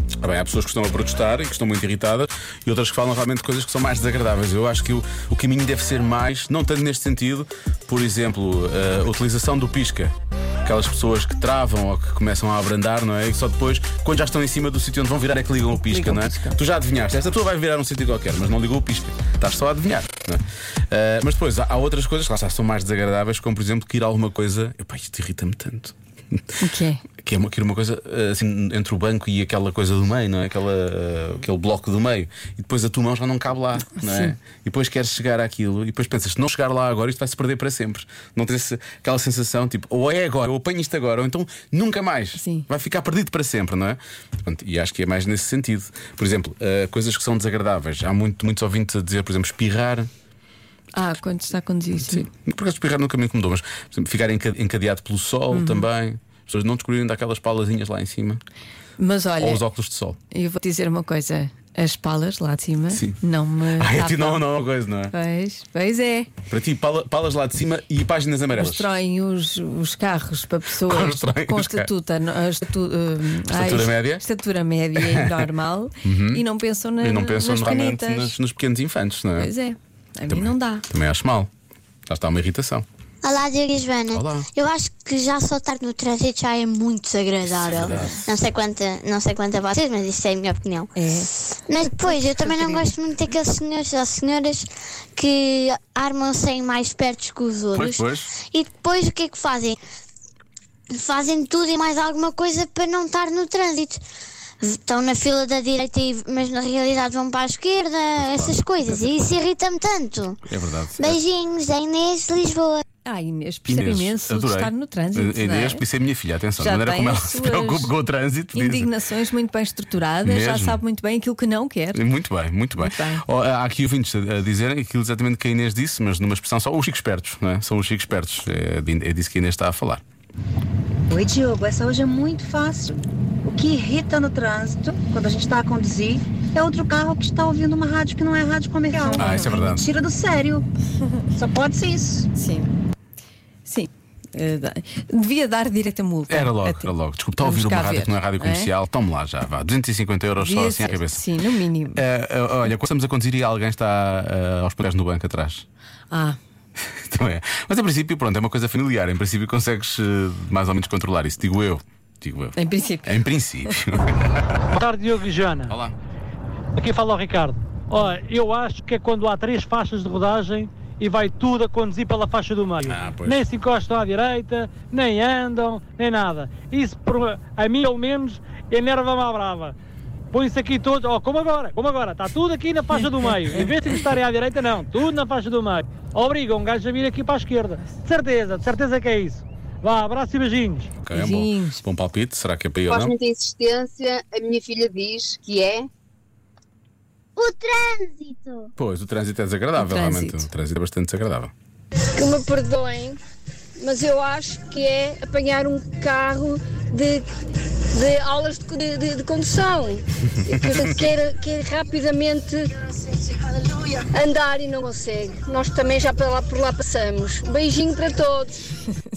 Ah, bem, há pessoas que estão a protestar e que estão muito irritadas e outras que falam realmente de coisas que são mais desagradáveis. Eu acho que o, o caminho deve ser mais, não tanto neste sentido, por exemplo, a utilização do pisca. Aquelas pessoas que travam ou que começam a abrandar, não é? E só depois, quando já estão em cima do sítio onde vão virar, é que ligam o pisca, Ligam o não é? pisca. Tu já adivinhaste, esta pessoa vai virar um sítio qualquer, mas não ligou o pisca. Estás só a adivinhar, não é? Ah, mas depois, há, há outras coisas que lá está, são mais desagradáveis, como por exemplo, que ir a alguma coisa. Epá, isto irrita-me tanto. O que é? Que é uma, que era uma coisa eh, assim entre o banco e aquela coisa do meio, não é? Aquela, eh, aquele bloco do meio. E depois a tua mão já não cabe lá, não é? E depois queres chegar àquilo e depois pensas, se não chegar lá agora, isto vai se perder para sempre. Não tens esse- aquela sensação tipo, ou é agora, ou apanho isto agora, ou então nunca mais. Sim. Vai ficar perdido para sempre, não é? Portanto, e acho que é mais nesse sentido. Por exemplo, eh, coisas que são desagradáveis. Há muito, muitos ouvintes a dizer, por exemplo, espirrar. Ah, quando está a conduzir. Sim. Por acaso espirrar nunca me incomodou, mas por exemplo, ficar enca- encadeado pelo sol também. As pessoas não descobrirem daquelas palazinhas lá em cima. Mas olha, Ou os óculos de sol. eu vou dizer uma coisa: as palas lá de cima Sim. não me. Ah, é ti tapam. não, não é uma coisa, não é? Pois, pois é. Para ti, pala- palas lá de cima e páginas amarelas. Constroem os, os carros para pessoas Constroem com os carros. estatuta, no- a estatu- hum, ai, Estatura média? Uhum. Estatura média e normal e não pensam, na, E não pensam nas realmente canitas. nos, nos pequenos infantes, não é? Pois é, a mim não dá. Também acho mal. Já está uma irritação. Olá, Diogo e Joana. Olá. Eu acho que já soltar no trânsito já é muito é desagradável. não sei quanta, não sei quanto a vocês, mas isso é a minha opinião. É. Mas depois, eu também não gosto muito daqueles senhores ou senhoras que armam-se em mais perto que os outros. pois. E depois o que é que fazem? Fazem tudo e mais alguma coisa para não estar no trânsito. Estão na fila da direita, e- mas na realidade vão para a esquerda, essas coisas. E isso irrita-me tanto. É verdade. Beijinhos, a Inês de Lisboa. Ah, Inês, percebe imenso de adorei. estar no trânsito. não é? Inês, por isso é minha filha, atenção. Já da maneira tem como ela as se suas preocupa com o trânsito. diz- Indignações muito bem estruturadas, já Mesmo. Eh, sabe muito bem aquilo que não quer. Muito bem, muito bem. Muito bem. Ó, há aqui ouvintes a, a dizerem aquilo exatamente que a Inês disse, mas numa expressão só os chicos espertos, não é? São os chicos espertos. É, de- é disso que a Inês está a falar. Oi, Diogo, essa hoje é muito fácil. O que irrita no trânsito, quando a gente está a conduzir, é outro carro que está ouvindo uma rádio que não é rádio comercial. Ah, isso é verdade. Tira do sério. Só pode ser isso. Sim. Sim. Eh, dá- Devia dar direita multa. Era logo, Até- era logo. Desculpa, está a É tipo, Vamos ouvir uma cá rádio ver, que não é rádio não é? comercial? Tome lá já, vá. 250 euros só Devia assim à ser- cabeça. Sim, no mínimo. Eh, eh, olha, quando estamos a conduzir e alguém está eh, aos pés no banco atrás. Ah, Também é. Mas em princípio, pronto, é uma coisa familiar. Em princípio, consegues eh, mais ou menos controlar isso. Digo eu. Digo eu. em princípio. Em princípio. Boa tarde, Diogo e Joana. Olá. Aqui fala o Ricardo. Olha, eu acho que é quando há três faixas de rodagem e vai tudo a conduzir pela faixa do meio. Ah, pois. nem se encostam à direita, nem andam, nem nada. Isso, por- a mim, ao menos, enerva-me à brava. Põe-se aqui todos, ó, como agora, como agora, está tudo aqui na faixa do meio. Em vez de estarem à direita, não, tudo na faixa do meio. Obrigam um gajo a vir aqui para a esquerda. De certeza, de certeza que é isso. Vá, abraço e beijinhos. Ok, é bom, Beijinhos. bom palpite. Será que é para eu ou Faz não? muita insistência, a minha filha diz que é. O trânsito! Pois, o trânsito é desagradável, O trânsito. realmente. O trânsito é bastante desagradável. Que me perdoem, mas eu acho que é apanhar um carro de, de aulas de, de- de- de condução. Que quer, quer rapidamente andar e não consegue. Nós também já por lá, por lá passamos. Beijinho para todos.